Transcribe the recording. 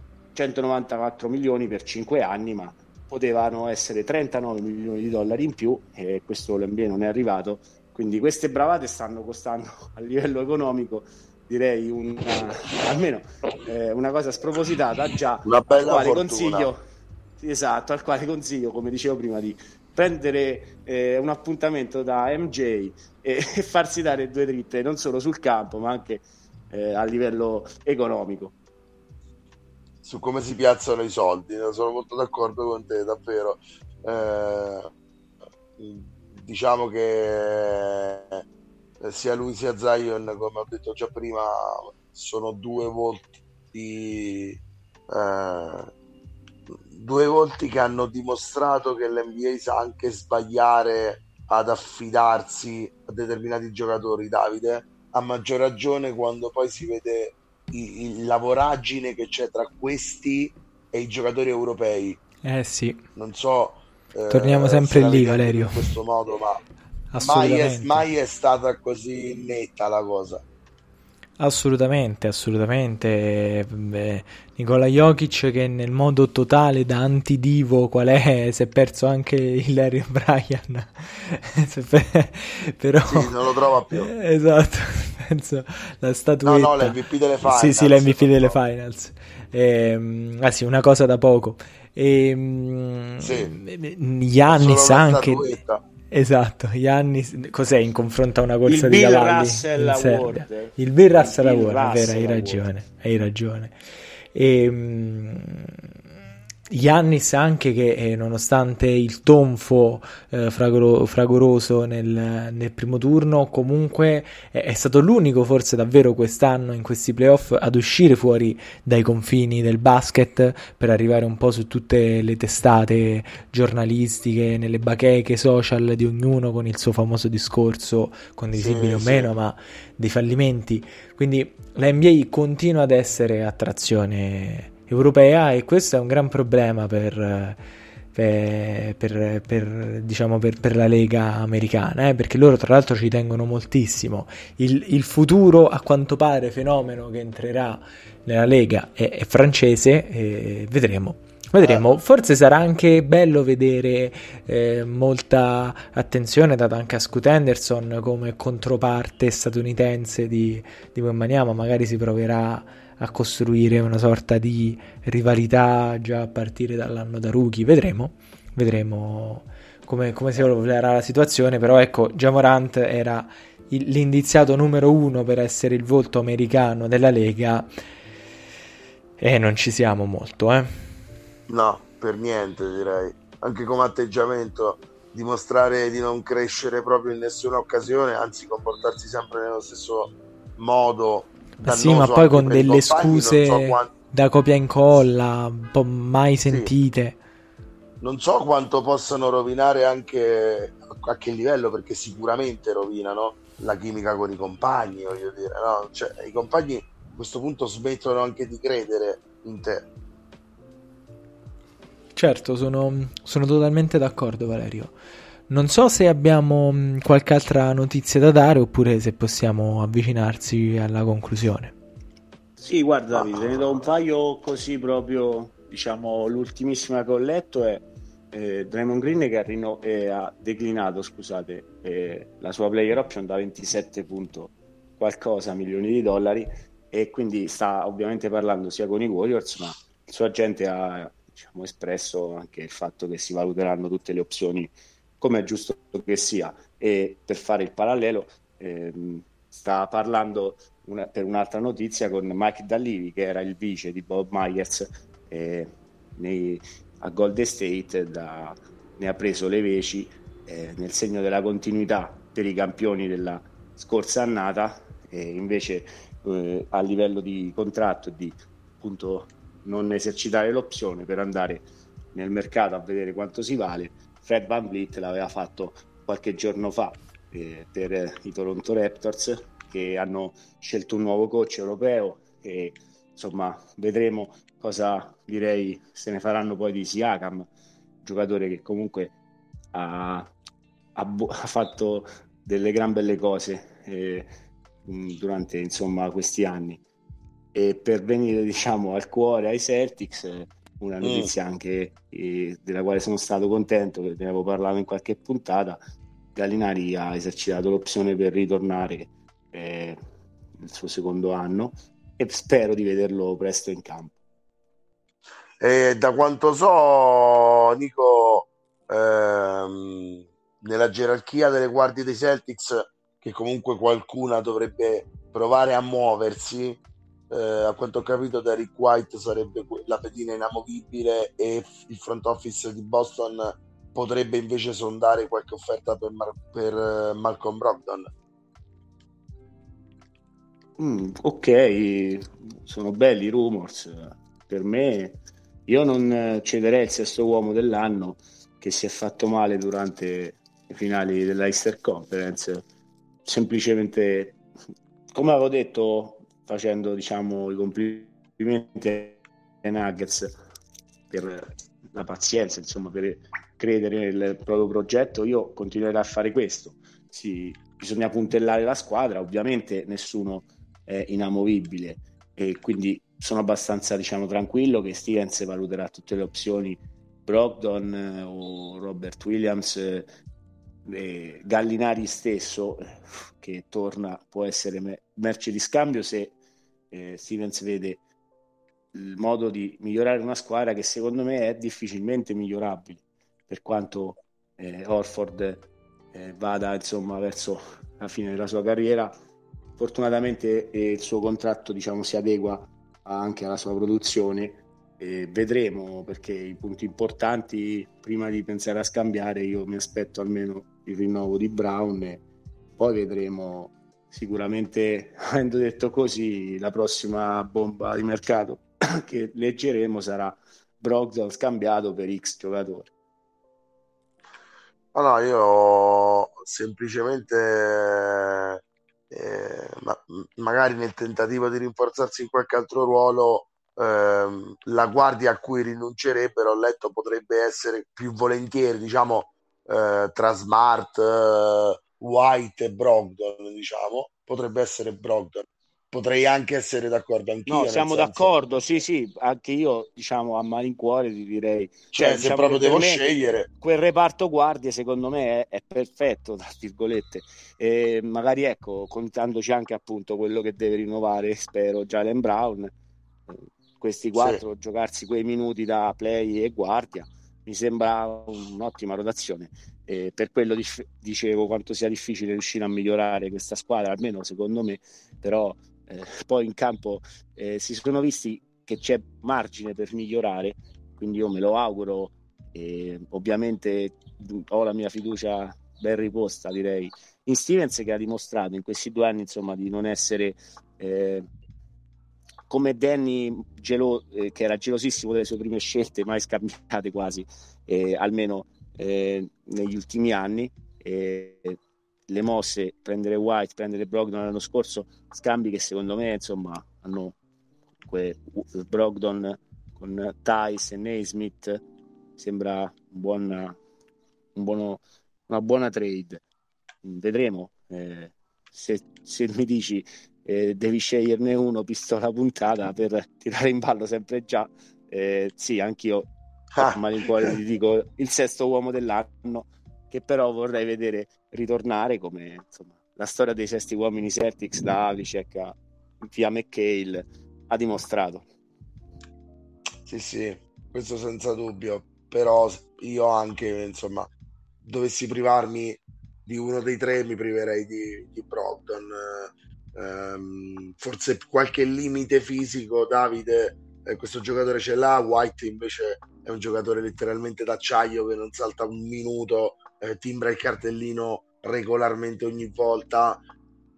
194 milioni per 5 anni, ma potevano essere 39 milioni di dollari in più e questo l'NBA non è arrivato. Quindi queste bravate stanno costando a livello economico direi una, almeno eh, una cosa spropositata già una bella al quale fortuna. consiglio esatto al quale consiglio come dicevo prima di prendere eh, un appuntamento da MJ e, e, farsi dare due dritte non solo sul campo ma anche eh, a livello economico su come si piazzano i soldi. Sono molto d'accordo con te, davvero. Eh, diciamo che sia lui sia Zion, come ho detto già prima, sono due volti. Eh, due volti che hanno dimostrato che l'NBA sa anche sbagliare ad affidarsi a determinati giocatori, Davide, a maggior ragione quando poi si vede il, la voragine che c'è tra questi e i giocatori europei. Eh sì. Non so. Eh, Torniamo sempre lì, Valerio. In questo modo, ma mai è, mai è stata così netta la cosa. Assolutamente, assolutamente. Beh, Nicola Jokic che nel modo totale da antidivo qual è, si è perso anche il Larry Bryan. Però... Sì, non lo trova più. Esatto, penso la statuetta. No, no, l'MVP delle finals. Sì, sì, l'MVP delle finals. Eh, ah sì, una cosa da poco. E, ehm, sì. Giannis anche... Statuetta Esatto, Giannis, cos'è in confronto a una corsa il di Bill cavalli? Russell Award. Il Bill Russell Award, è vero, hai ragione, hai ragione. E, um, Yannis anche che eh, nonostante il tonfo eh, fragoro- fragoroso nel, nel, primo turno comunque è, è, stato l'unico forse davvero quest'anno in questi playoff ad uscire fuori dai confini del basket per arrivare un po' su tutte le testate giornalistiche, nelle bacheche social di ognuno con il suo famoso discorso condivisibile sì, o meno sì. ma dei fallimenti quindi la NBA continua ad essere attrazione europea e questo è un gran problema per, per, per, per diciamo per, la Lega americana, eh, perché loro tra l'altro ci tengono moltissimo. Il, il, futuro, a quanto pare, fenomeno che entrerà nella Lega è, è francese, e vedremo. Vedremo, forse sarà anche bello vedere eh, molta attenzione data anche a Scoot Henderson come controparte statunitense di, di Wembanyama, magari si proverà a costruire una sorta di rivalità già a partire dall'anno da rookie. Vedremo, vedremo come, come si evolverà la situazione. Però ecco, Jamorant era il, l'indiziato numero uno per essere il volto americano della Lega e non ci siamo molto, eh. No, per niente direi. Anche come atteggiamento dimostrare di non crescere proprio in nessuna occasione, anzi comportarsi sempre nello stesso modo sì, ma poi con delle scuse so da copia e incolla, un po' mai sentite. Sì. Non so quanto possano rovinare anche a che livello, perché sicuramente rovinano la chimica con i compagni, voglio dire, no? Cioè, i compagni questo punto smettono anche di credere in te. Certo, sono, sono totalmente d'accordo Valerio. Non so se abbiamo mm, qualche altra notizia da dare oppure se possiamo avvicinarsi alla conclusione. Sì, guarda Davide, ne do un paio così proprio, diciamo, l'ultimissima che ho letto è eh, Draymond Green che ha, rino- eh, ha declinato, scusate, eh, la sua player option da 27 punto qualcosa milioni di dollari e quindi sta ovviamente parlando sia con i Warriors, ma il suo agente ha diciamo, espresso anche il fatto che si valuteranno tutte le opzioni come è giusto che sia. E per fare il parallelo, ehm, sta parlando una, per un'altra notizia con Mike Dallivi, che era il vice di Bob Myers eh, nei, a Golden State, da, ne ha preso le veci eh, nel segno della continuità per i campioni della scorsa annata, e invece eh, a livello di contratto di appunto non esercitare l'opzione per andare nel mercato a vedere quanto si vale. Fred Van Vliet l'aveva fatto qualche giorno fa eh, per i Toronto Raptors che hanno scelto un nuovo coach europeo e insomma vedremo cosa direi se ne faranno poi di Siakam, giocatore che comunque ha, ha, ha fatto delle gran belle cose eh, durante insomma questi anni. E per venire diciamo al cuore ai Celtics una mm. notizia mm. anche eh, della quale sono stato contento che ne avevo parlato in qualche puntata Gallinari ha esercitato l'opzione per ritornare eh, il suo secondo anno e spero di vederlo presto in campo e da quanto so Nico ehm, nella gerarchia delle guardie dei Celtics che comunque qualcuna dovrebbe provare a muoversi eh, a quanto ho capito da Rick White sarebbe la pedina inamovibile e il front office di Boston potrebbe invece sondare qualche offerta per, Mar- per uh, Malcolm Brogdon. Mm, ok, sono belli i rumors. Per me, io non cederei il sesto uomo dell'anno che si è fatto male durante i finali dell'Eister Conference. Semplicemente, come avevo detto facendo diciamo, i complimenti ai Nuggets per la pazienza, insomma, per credere nel proprio progetto, io continuerò a fare questo. Sì, bisogna puntellare la squadra, ovviamente nessuno è inamovibile e quindi sono abbastanza diciamo, tranquillo che Stevens valuterà tutte le opzioni Brogdon eh, o Robert Williams eh, Gallinari stesso che torna può essere merce di scambio se eh, Stevens vede il modo di migliorare una squadra che secondo me è difficilmente migliorabile per quanto eh, Orford eh, vada insomma verso la fine della sua carriera. Fortunatamente eh, il suo contratto diciamo si adegua anche alla sua produzione vedremo perché i punti importanti prima di pensare a scambiare io mi aspetto almeno il rinnovo di Brown e poi vedremo sicuramente avendo detto così la prossima bomba di mercato che leggeremo sarà Brogdon scambiato per X giocatori. Oh no, io semplicemente eh, ma, magari nel tentativo di rinforzarsi in qualche altro ruolo ehm, la guardia a cui rinuncerebbero ho letto potrebbe essere più volentieri diciamo eh, tra Smart eh, White e Brogdon, diciamo, potrebbe essere Brogdon. Potrei anche essere d'accordo anch'io. No, siamo senso... d'accordo, sì, sì, anche io, diciamo, a malincuore ti direi. Cioè, cioè se diciamo proprio devo scegliere. Quel reparto guardie, secondo me, è, è perfetto, tra virgolette. E magari, ecco, contandoci anche, appunto, quello che deve rinnovare, spero, Jalen Brown. Questi quattro, sì. giocarsi quei minuti da play e guardia, mi sembra un'ottima rotazione. Eh, per quello dif- dicevo quanto sia difficile riuscire a migliorare questa squadra, almeno secondo me, però eh, poi in campo eh, si sono visti che c'è margine per migliorare, quindi io me lo auguro ovviamente ho la mia fiducia ben riposta direi. In Stevens che ha dimostrato in questi due anni insomma di non essere eh, come Danny gelo- eh, che era gelosissimo delle sue prime scelte mai scambiate quasi eh, almeno eh, negli ultimi anni. Eh, le mosse, prendere White, prendere Brogdon l'anno scorso, scambi che secondo me insomma hanno Brogdon con Tice e Naismith sembra un buon, un buono, una buona trade vedremo eh, se, se, mi dici eh, devi sceglierne uno pistola puntata per tirare in ballo sempre già eh, sì anch'io ah. a malincuore ti dico il sesto uomo dell'anno che però vorrei vedere ritornare come insomma, la storia dei sesti uomini Celtics da Avicek via McHale ha dimostrato. Sì, sì, questo senza dubbio, però io anche, insomma, dovessi privarmi di uno dei tre, mi priverei di, di Brogdon. Um, forse qualche limite fisico, Davide, eh, questo giocatore ce l'ha, White invece è un giocatore letteralmente d'acciaio che non salta un minuto, eh, timbra il cartellino regolarmente ogni volta,